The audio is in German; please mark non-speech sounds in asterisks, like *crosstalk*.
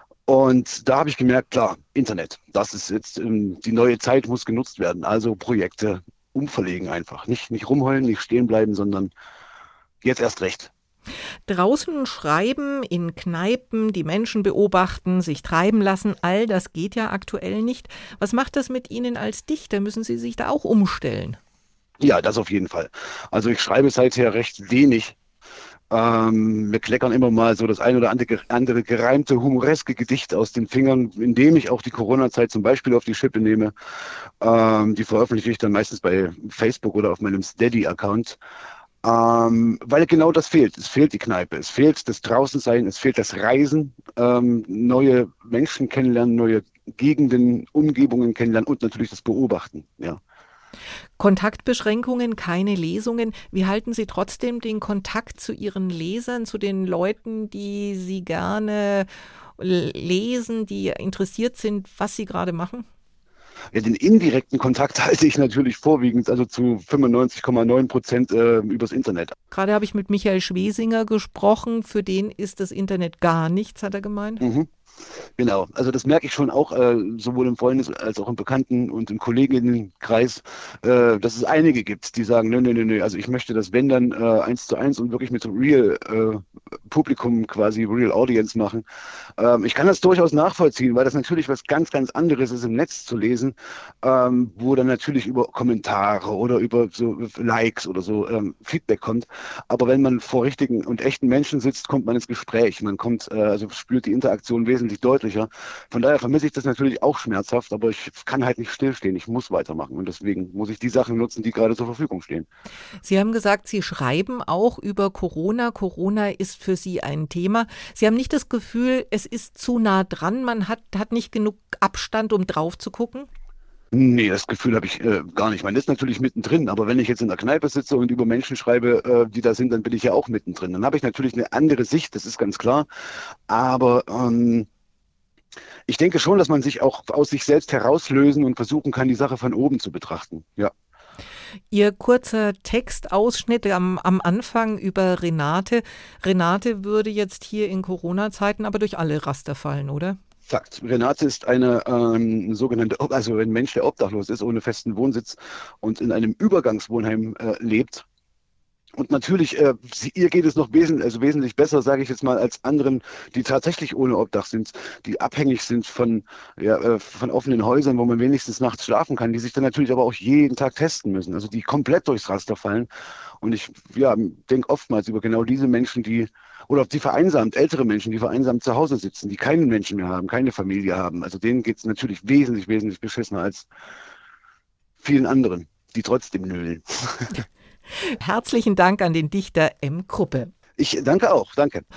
Und da habe ich gemerkt, klar, Internet, das ist jetzt, ähm, die neue Zeit muss genutzt werden. Also Projekte umverlegen einfach. Nicht, nicht rumheulen, nicht stehen bleiben, sondern jetzt erst recht. Draußen schreiben, in Kneipen, die Menschen beobachten, sich treiben lassen, all das geht ja aktuell nicht. Was macht das mit Ihnen als Dichter? Müssen Sie sich da auch umstellen? Ja, das auf jeden Fall. Also ich schreibe seither recht wenig ähm, wir kleckern immer mal so das ein oder andere, gereimte, humoreske Gedicht aus den Fingern, indem ich auch die Corona-Zeit zum Beispiel auf die Schippe nehme. Ähm, die veröffentliche ich dann meistens bei Facebook oder auf meinem Steady-Account. Ähm, weil genau das fehlt. Es fehlt die Kneipe, es fehlt das Draußensein, es fehlt das Reisen, ähm, neue Menschen kennenlernen, neue Gegenden, Umgebungen kennenlernen und natürlich das Beobachten. Ja. Kontaktbeschränkungen, keine Lesungen. Wie halten Sie trotzdem den Kontakt zu Ihren Lesern, zu den Leuten, die Sie gerne lesen, die interessiert sind, was Sie gerade machen? Ja, den indirekten Kontakt *laughs* halte ich natürlich vorwiegend, also zu 95,9 Prozent äh, übers Internet. Gerade habe ich mit Michael Schwesinger gesprochen. Für den ist das Internet gar nichts, hat er gemeint. Mhm. Genau, also das merke ich schon auch, äh, sowohl im Freundes- als auch im Bekannten- und im Kolleginnenkreis, äh, dass es einige gibt, die sagen, nö, nö, nö, nö, also ich möchte das, wenn dann, äh, eins zu eins und wirklich mit Real äh, Publikum quasi, Real Audience machen. Ähm, ich kann das durchaus nachvollziehen, weil das natürlich was ganz, ganz anderes ist, im Netz zu lesen, ähm, wo dann natürlich über Kommentare oder über so Likes oder so ähm, Feedback kommt. Aber wenn man vor richtigen und echten Menschen sitzt, kommt man ins Gespräch. Man kommt, äh, also spürt die Interaktion wesentlich wesentlich deutlicher. Von daher vermisse ich das natürlich auch schmerzhaft, aber ich kann halt nicht stillstehen. Ich muss weitermachen und deswegen muss ich die Sachen nutzen, die gerade zur Verfügung stehen. Sie haben gesagt, Sie schreiben auch über Corona. Corona ist für Sie ein Thema. Sie haben nicht das Gefühl, es ist zu nah dran, man hat, hat nicht genug Abstand, um drauf zu gucken? Nee, das Gefühl habe ich äh, gar nicht. Man ist natürlich mittendrin, aber wenn ich jetzt in der Kneipe sitze und über Menschen schreibe, äh, die da sind, dann bin ich ja auch mittendrin. Dann habe ich natürlich eine andere Sicht, das ist ganz klar. Aber ähm, ich denke schon, dass man sich auch aus sich selbst herauslösen und versuchen kann, die Sache von oben zu betrachten. Ja. Ihr kurzer Textausschnitt am, am Anfang über Renate. Renate würde jetzt hier in Corona-Zeiten aber durch alle Raster fallen, oder? Fakt. Renate ist eine ähm, sogenannte, also ein Mensch, der obdachlos ist, ohne festen Wohnsitz und in einem Übergangswohnheim äh, lebt. Und natürlich, äh, ihr geht es noch wesentlich, also wesentlich besser, sage ich jetzt mal, als anderen, die tatsächlich ohne Obdach sind, die abhängig sind von, ja, äh, von offenen Häusern, wo man wenigstens nachts schlafen kann, die sich dann natürlich aber auch jeden Tag testen müssen, also die komplett durchs Raster fallen. Und ich ja, denke oftmals über genau diese Menschen, die, oder die vereinsamt, ältere Menschen, die vereinsamt zu Hause sitzen, die keinen Menschen mehr haben, keine Familie haben. Also denen geht es natürlich wesentlich, wesentlich beschissener als vielen anderen, die trotzdem nölen. *laughs* Herzlichen Dank an den Dichter M. Kruppe. Ich danke auch, danke.